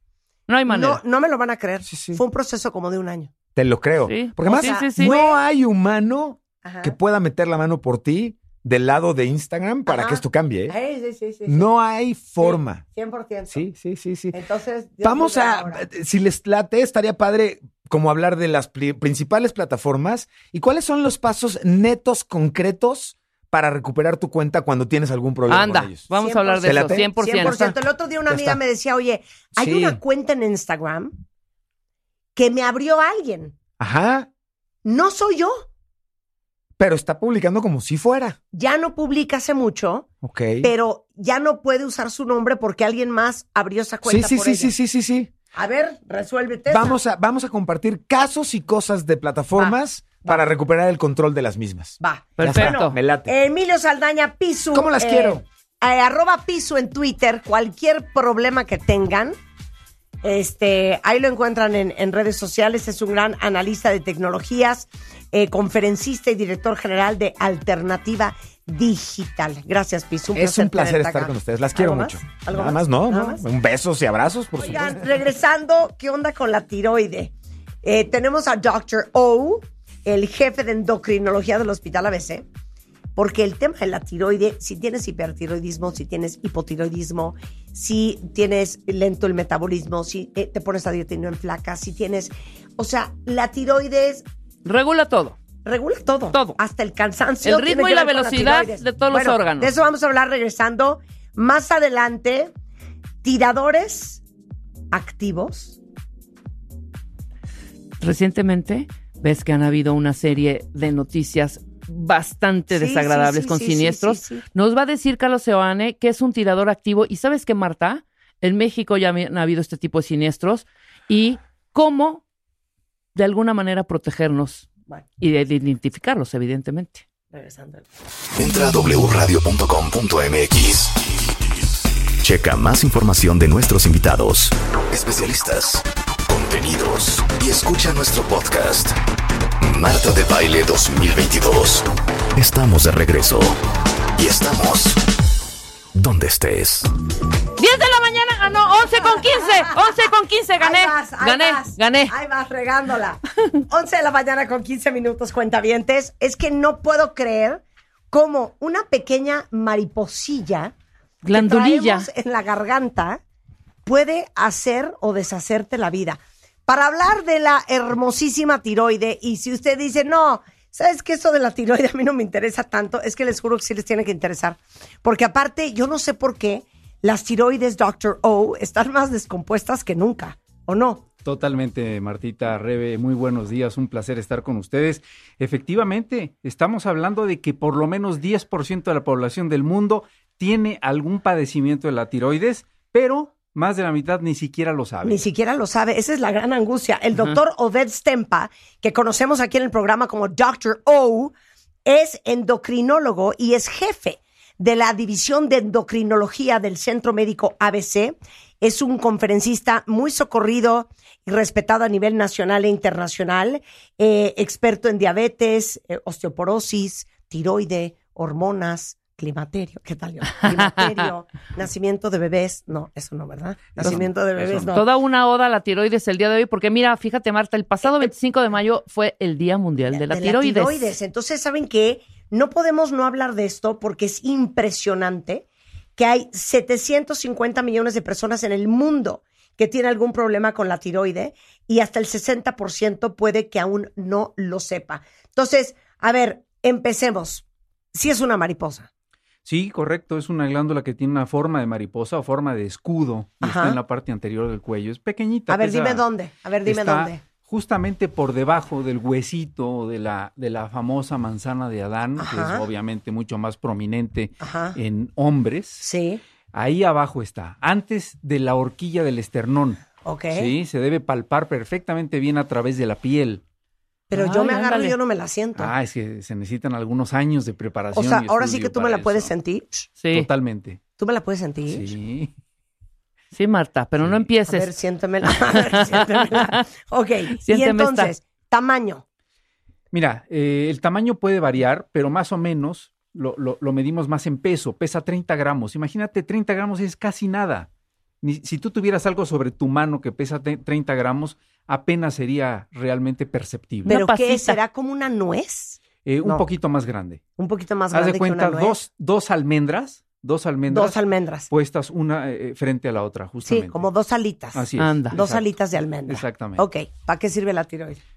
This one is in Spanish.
No hay manera. No, no me lo van a creer. Sí, sí. Fue un proceso como de un año. Te lo creo. Sí. Porque más sí, sí, sí. no hay humano Ajá. que pueda meter la mano por ti del lado de Instagram para Ajá. que esto cambie. ¿eh? Ay, sí, sí, sí, sí. No hay forma. 100%. Sí, sí, sí, sí. Entonces, Dios Vamos a, ahora. si les late, estaría padre como hablar de las principales plataformas y cuáles son los pasos netos concretos para recuperar tu cuenta cuando tienes algún problema Anda, con ellos. vamos a hablar de ¿Te eso, late? 100%. 100%. El otro día una amiga me decía, oye, hay Sí. una cuenta en Instagram que me abrió alguien. Ajá, No soy yo. pero está publicando como si fuera. Ya no publica hace mucho, Ok. pero ya no puede usar su nombre porque alguien más abrió esa Sí, cuenta sí, por sí, ella. sí, sí, sí, sí. A ver, resuélvete. Vamos a, vamos a compartir casos y cosas de plataformas para recuperar el control de las mismas. Va. Perfecto. Me late. Emilio Saldaña Pisu. ¿Cómo las eh, quiero? eh, arroba Pisu en Twitter. Cualquier problema que tengan, este, ahí lo encuentran en, en redes sociales. Es un gran analista de tecnologías, eh, conferencista y director general de Alternativa Digital. Gracias, Pisu. es un placer tenerte estar acá. con ustedes. Las quiero ¿Algo mucho. ¿Algo Nada más, no, ¿Nada no. más? Un besos y abrazos, por Oigan, supuesto. regresando, ¿qué onda con la tiroide? Eh, tenemos a Dr. O, el jefe de endocrinología del Hospital ABC, porque el tema de la tiroide, si tienes hipertiroidismo, si tienes hipotiroidismo, si tienes lento el metabolismo, si eh, te pones a dieta y no enflacas, si tienes... O sea, la tiroides Regula todo. regula todo. Todo. Hasta el cansancio. El ritmo y la velocidad de todos los órganos. De eso vamos a hablar regresando. Más adelante, tiradores activos. Recientemente ves que han habido una serie de noticias bastante Sí, desagradables sí, sí, con siniestros. sí, sí. Nos va a decir Carlos Seoane que es un tirador activo. ¿Y sabes qué, Marta? En México ya han habido este tipo de siniestros. Y cómo, de alguna manera, protegernos Bueno, y de identificarlos, evidentemente. regresando. Entra a wradio.com.mx. Checa más información de nuestros invitados, especialistas, contenidos y escucha nuestro podcast. Marta de Baile 2022. Estamos de regreso. Y estamos donde estés. 10 de la mañana, ah, no, 11 con 15, 11 con 15, gané, Ahí vas, ahí gané, vas, gané. Ahí vas regándola. 11 de la mañana con 15 minutos, cuentavientes. Es que no puedo creer cómo una pequeña mariposilla Glandulilla. en la garganta puede hacer o deshacerte la vida. Para hablar de la hermosísima tiroide, y si usted dice, no, ¿sabes qué? Eso de la tiroide a mí no me interesa tanto, es que les juro que sí les tiene que interesar. Porque aparte, yo no sé por qué las tiroides Dr. O están más descompuestas que nunca, ¿o no? Totalmente, Martita, Rebe, muy buenos días, un placer estar con ustedes. Efectivamente, estamos hablando de que por lo menos 10% de la población del mundo tiene algún padecimiento de la tiroides, pero más de la mitad ni siquiera lo sabe. Ni siquiera lo sabe. Esa es la gran angustia. El doctor Oded Stempa, que conocemos aquí en el programa como Dr. O, es endocrinólogo y es jefe de la División de Endocrinología del Centro Médico ABC. Es un conferencista muy socorrido y respetado a nivel nacional e internacional, eh, experto en diabetes, eh, osteoporosis, tiroide, hormonas, climaterio, ¿qué tal? yo? Climaterio, nacimiento de bebés, no, eso no, ¿verdad? Nacimiento de bebés, no. Toda una oda a la tiroides el día de hoy, porque mira, fíjate Marta, el pasado 25 de mayo fue el Día Mundial de la de Tiroides. Entonces, ¿saben qué? No podemos no hablar de esto porque es impresionante que hay 750 millones de personas en el mundo que tienen algún problema con la tiroide y hasta el 60% puede que aún no lo sepa. Entonces, a ver, empecemos. Si es una mariposa. Sí, correcto, es una glándula que tiene una forma de mariposa o forma de escudo y Ajá. está en la parte anterior del cuello. Es pequeñita. A ver, pesa- dime dónde. A ver, dime está dónde. Justamente por debajo del huesito de la, de la famosa manzana de Adán, que es obviamente mucho más prominente Ajá. en hombres. Sí, Ahí abajo está, antes de la horquilla del esternón. ok. Sí, se debe palpar perfectamente bien a través de la piel. Pero yo me agarro ándale. y yo no me la siento. Ah, es que se necesitan algunos años de o preparación. sea, y ahora sí que tú me la puedes sentir. Sí, Totalmente. ¿Tú me la puedes sentir? Sí. sí, Marta, pero no A empieces. ver, siéntemela. A ver, siéntemela. Ok. y entonces, tamaño. Mira, eh, el tamaño puede variar, pero más o menos lo, lo- lo medimos más en peso. Pesa 30 gramos. Imagínate, 30 gramos es casi nada. Ni- si tú tuvieras algo sobre tu mano que pesa te- 30 gramos, apenas sería realmente perceptible. ¿Pero qué? ¿Será como una nuez? Eh, un No. poquito más grande. Un poquito más Haz grande de cuenta que una nuez. dos, dos almendras, dos almendras Dos almendras. puestas una eh, frente a la otra, justamente. Sí, como dos alitas. Así es. Anda. Dos Exacto. alitas de almendra. Exactamente. Ok, ¿para qué sirve la tiroides?